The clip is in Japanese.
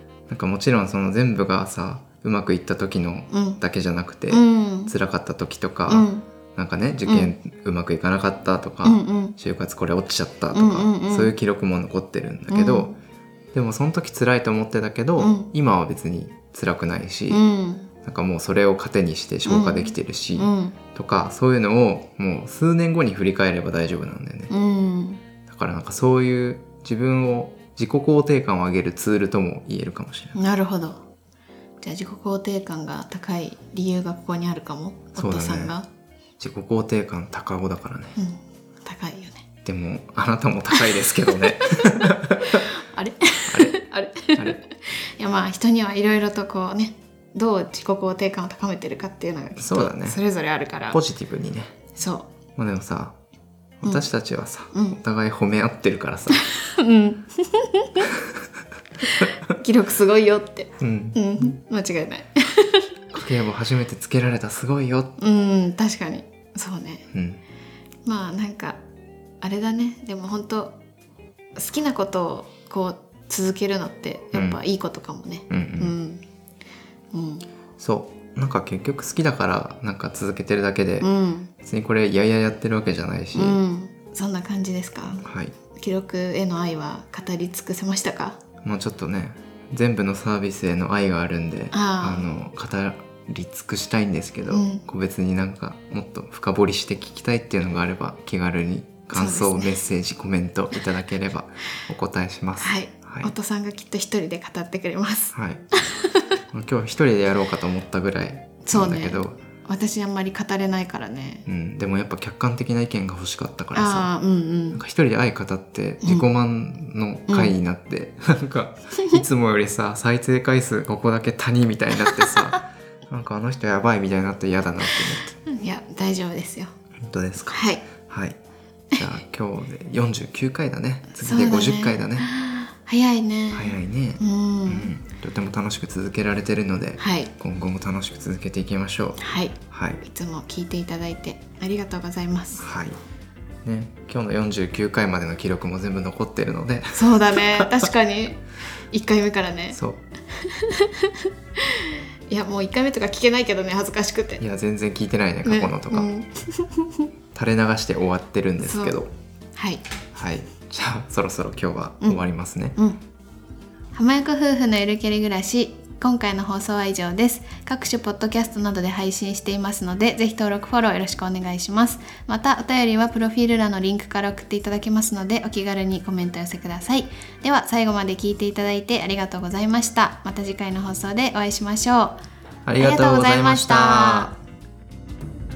なんかもちろんその全部がさうまくいった時のうんだけじゃなくて、うん辛かった時とか、うんなんかね受験うまくいかなかったとか、うんうん就活これ落ちちゃったとか、うんうんうんそういう記録も残ってるんだけど、でもその時辛いと思ってたけど、うん今は別に辛くないし、うんなんかもうそれを糧にして消化できてるし、うんとかそういうのをもう数年後に振り返れば大丈夫なんだよね。うんだからなんかそういう自分を自己肯定感を上げるツールとも言えるかもしれない。なるほどじゃあじゃあ自己肯定感が高い理由がここにあるかもそうだね夫さんが、自己肯定感高尾だからねうん、高いよねでもあなたも高いですけど ねあれあれ あれあれいやまあ人にはいろいろとこうねどう自己肯定感を高めてるかっていうのがきっとそうだねそれぞれあるからポジティブにねそまあでもさうん私たちはさ、うんお互い褒め合ってるからさ、ううん 記録すごいよってうん、うん間違いない家計簿初めてつけられたすごいよ、うん確かにそうねうん、まあなんかあれだねでも本当好きなことをこう続けるのってやっぱいいことかもねうんうんうんうんそうなんか結局好きだからなんか続けてるだけで、うん、別にこれやややってるわけじゃないし、うん、そんな感じですかはい記録への愛は語り尽くせましたかもうちょっとね全部のサービスへの愛があるんであーの語り尽くしたいんですけど、うん個別になんかもっと深掘りして聞きたいっていうのがあれば気軽に感想、そうですねメッセージコメントいただければお答えします。はい、はい夫さんがきっと一人で語ってく れますはい今日は一人でやろうかと思ったぐらいなんだけど、私あんまり語れないからねうん、でもやっぱ客観的な意見が欲しかったからさああーうんうなんんか一人で愛語って自己満の回になって、 なんかいつもよりさ再生回数ここだけ谷みたいになって さなんかあの人やばいみたいになって嫌だなっていや大丈夫ですよ思って本当ですかはいはいじゃあ今日で49回だねそ次でうだね50回だね早いね早いね、うん、うん、とても楽しく続けられてるので、はい今後も楽しく続けていきましょうはいはいいつも聞いていただいてありがとうございますはいね今日の49回までの記録も全部残ってるの でそうだね確かに1回目からねそういやもう1回目とか聞けないけどね恥ずかしくていや全然聞いてないね過ね去のとか、うん垂れ流して終わってるんですけそどはいはいじゃあそろそろ今日は終わりますね、うん。浜役夫婦のゆるキャリ暮らし今回の放送は以上です各種ポッドキャストなどで配信していますのでぜひ登録フォローよろしくお願いしますまたお便りはプロフィール欄のリンクから送っていただけますのでお気軽にコメント寄せくださいでは最後まで聞いていただいてありがとうございましたまた次回の放送でお会いしましょうありがとうございましたあ